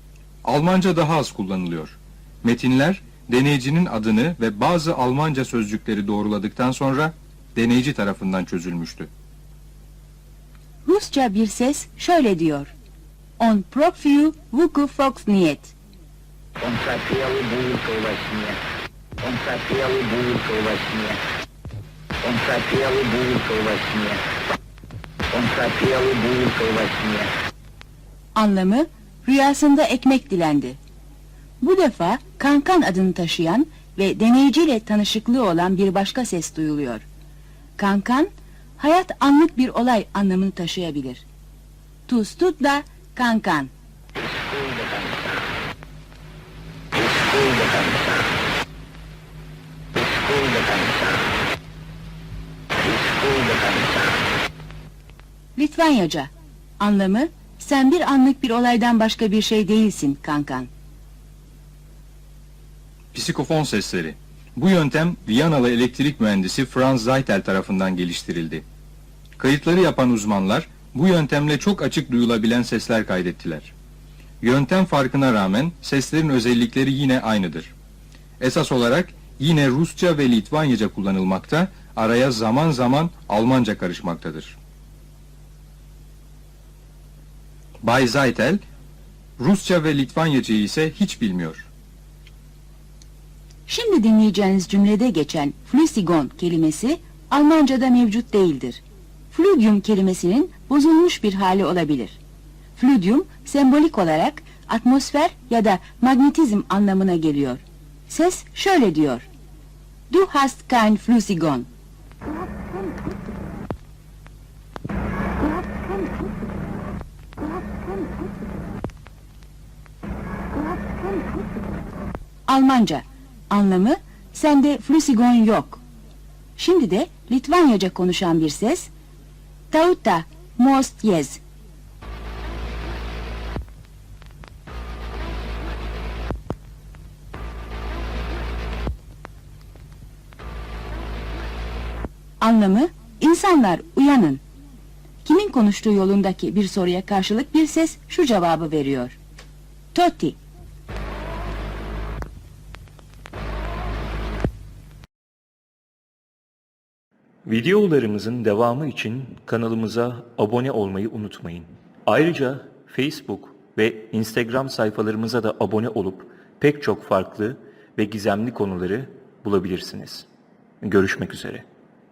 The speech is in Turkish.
Almanca daha az kullanılıyor. Metinler, deneyicinin adını ve bazı Almanca sözcükleri doğruladıktan sonra deneyici tarafından çözülmüştü. Rusça bir ses şöyle diyor. On profiu vuku fox niyet. On profiu vuku fox niyet. Ontacelo burto właśnie. Ontacelo burto właśnie. Ontacelo burto właśnie. Anlamı rüyasında ekmek dilendi. Bu defa Kankan adını taşıyan ve deneyiciyle tanışıklığı olan bir başka ses duyuluyor. Kankan, hayat anlık bir olay anlamını taşıyabilir. Tustut da kankan. Litvanyaca. Anlamı, sen bir anlık bir olaydan başka bir şey değilsin kankan. Psikofon sesleri. Bu yöntem Viyanalı elektrik mühendisi Franz Zeitel tarafından geliştirildi. Kayıtları yapan uzmanlar bu yöntemle çok açık duyulabilen sesler kaydettiler. Yöntem farkına rağmen seslerin özellikleri yine aynıdır. Esas olarak yine Rusça ve Litvanyaca kullanılmakta, araya zaman zaman Almanca karışmaktadır. Bay Zaytel, Rusça ve Litvanyacayı ise hiç bilmiyor. Şimdi dinleyeceğiniz cümlede geçen flüsigon kelimesi Almanca'da mevcut değildir. Fludium kelimesinin bozulmuş bir hali olabilir. Fludium sembolik olarak atmosfer ya da magnetizm anlamına geliyor. Ses şöyle diyor. Du hast kein Flüsigon. Almanca. Anlamı sende Flüsigon yok. Şimdi de Litvanyaca konuşan bir ses Tauta most yes. Anlamı insanlar uyanın. Kimin konuştuğu yolundaki bir soruya karşılık bir ses şu cevabı veriyor. Toti. Videolarımızın devamı için kanalımıza abone olmayı unutmayın. Ayrıca Facebook ve Instagram sayfalarımıza da abone olup pek çok farklı ve gizemli konuları bulabilirsiniz. Görüşmek üzere.